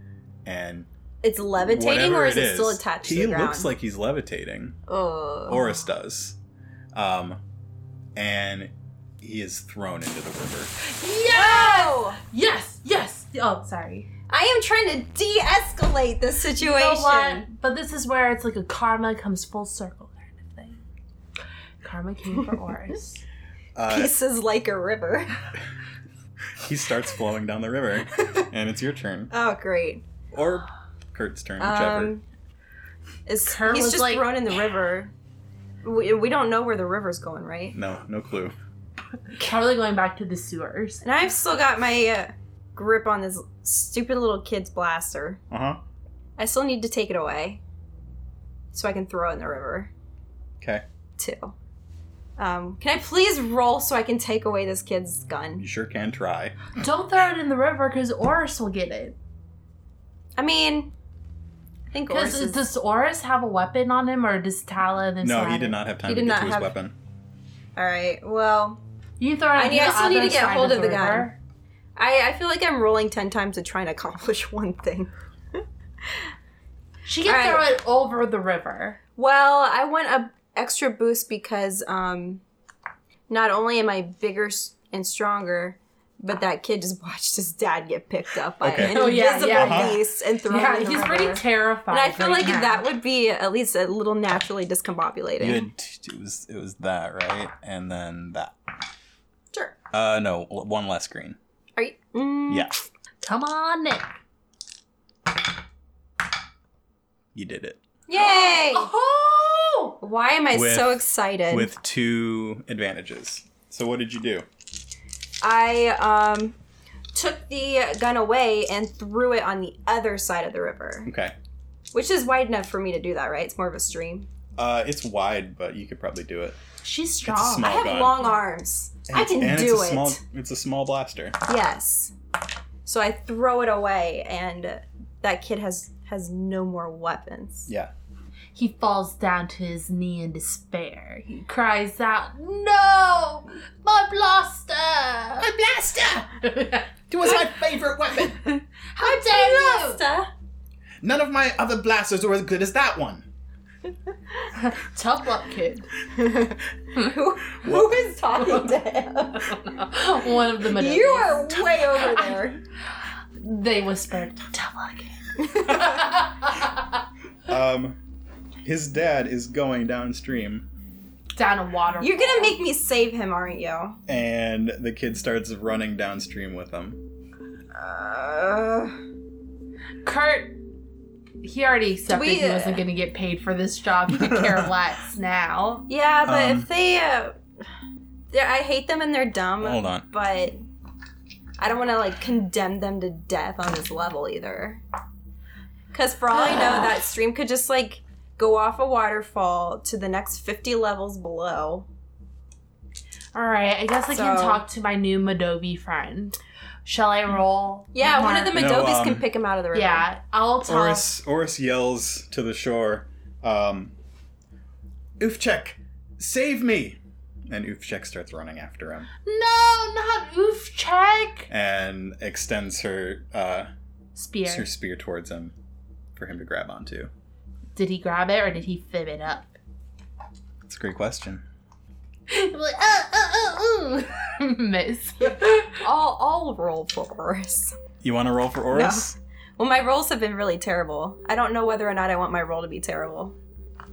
And it's levitating, Whatever or is it, still attached He to the ground? looks like he's levitating. Oh. Horus does. Um, and he is thrown into the river. Yo! Yes, yes. Oh, sorry. I am trying to de-escalate this You know situation. what? But this is where it's like a karma comes full circle kind of thing. Karma came for Oris. Uh, Pieces like a river. he starts flowing down the river, and it's your turn. Oh, great. Or Kurt's turn, whichever. Um, is, Kurt he's was just like- thrown in the river. We, we don't know where the river's going, right? no, no clue. Probably going back to the sewers. And I've still got my uh, grip on this stupid little kid's blaster. Uh huh. I still need to take it away so I can throw it in the river, Okay. too. Um, can I please roll so I can take away this kid's You gun? sure can try. Don't throw it in the river because Oris will get it. I mean, I think Oris Because is... does Oris have a weapon on him or does Tala and No, he Saladin? did not have time He to did get not to his have- weapon. All right, well, You throw it I on need- I the still need other to get side hold of the gun. river. I, I feel like I'm rolling 10 times to try and accomplish one thing. She can All right. throw it over the river. Well, I want a extra boost because um, not only am I bigger s- and stronger, but that kid just watched his dad get picked up by Okay. an Oh, yeah, invisible yeah. Uh-huh. beast and thrown. Yeah, in the he's river. pretty terrified. And I feel right like now. that would be at least a little naturally discombobulating. You had t- it was it was that right, and then that. Sure. Uh, no, l- one less green. Are you? Mm, Yeah, Come on, Nick. you did it Yay! Oh! Why am I With- so excited? with two advantages. So what did you do? I um took the gun away and threw it on the other side of the river, Okay. which is wide enough for me to do that. Right? It's more of a stream. Uh, it's wide, but you could probably do it. She's strong. It's a I small have gun. long arms. I can Oh and do it's a it. Small, it's a small blaster. Yes. So I throw it away, and that kid has has no more weapons. Yeah. He falls down to his knee in despair. He cries out, No! My blaster! My blaster! It was my favorite weapon. How dare you! Blaster. None of my other blasters were as good as that one. Tough luck, kid. Who, who is talking to him? One of the minutes. You are way over there. They whispered, Tough luck, kid. Um, his dad is going downstream, down a water. You're gonna make me save him, aren't you? and the kid starts running downstream with him. Uh, Kurt, he already accepted We- he wasn't going to get paid for this job. He could care less now. yeah, but Um. if they, uh, they're- I hate them and they're dumb. Hold on. But I don't want to like condemn them to death on this level either. Because for all I know, that stream could just like go off a waterfall to the next 50 levels below. All right, I guess I can So- talk to my new Madobi friend. Shall I roll? Yeah, one Mark? of the You know, Madobis um, can pick him out of the river. Uh-huh. Yeah, I'll talk. Oris, Oris yells to the shore, um, Ufchek, save me! And Ufchek starts running after him No, not oof check. and extends her, uh, Spear. her spear towards him for him to grab onto. Did he grab it or did he fib it up? That's a great question. like, uh, uh, uh, uh. Miss. I'll, I'll roll for Oris. You want to roll for Oris? Well, my rolls have been really terrible. I don't know whether or not I want my roll to be terrible.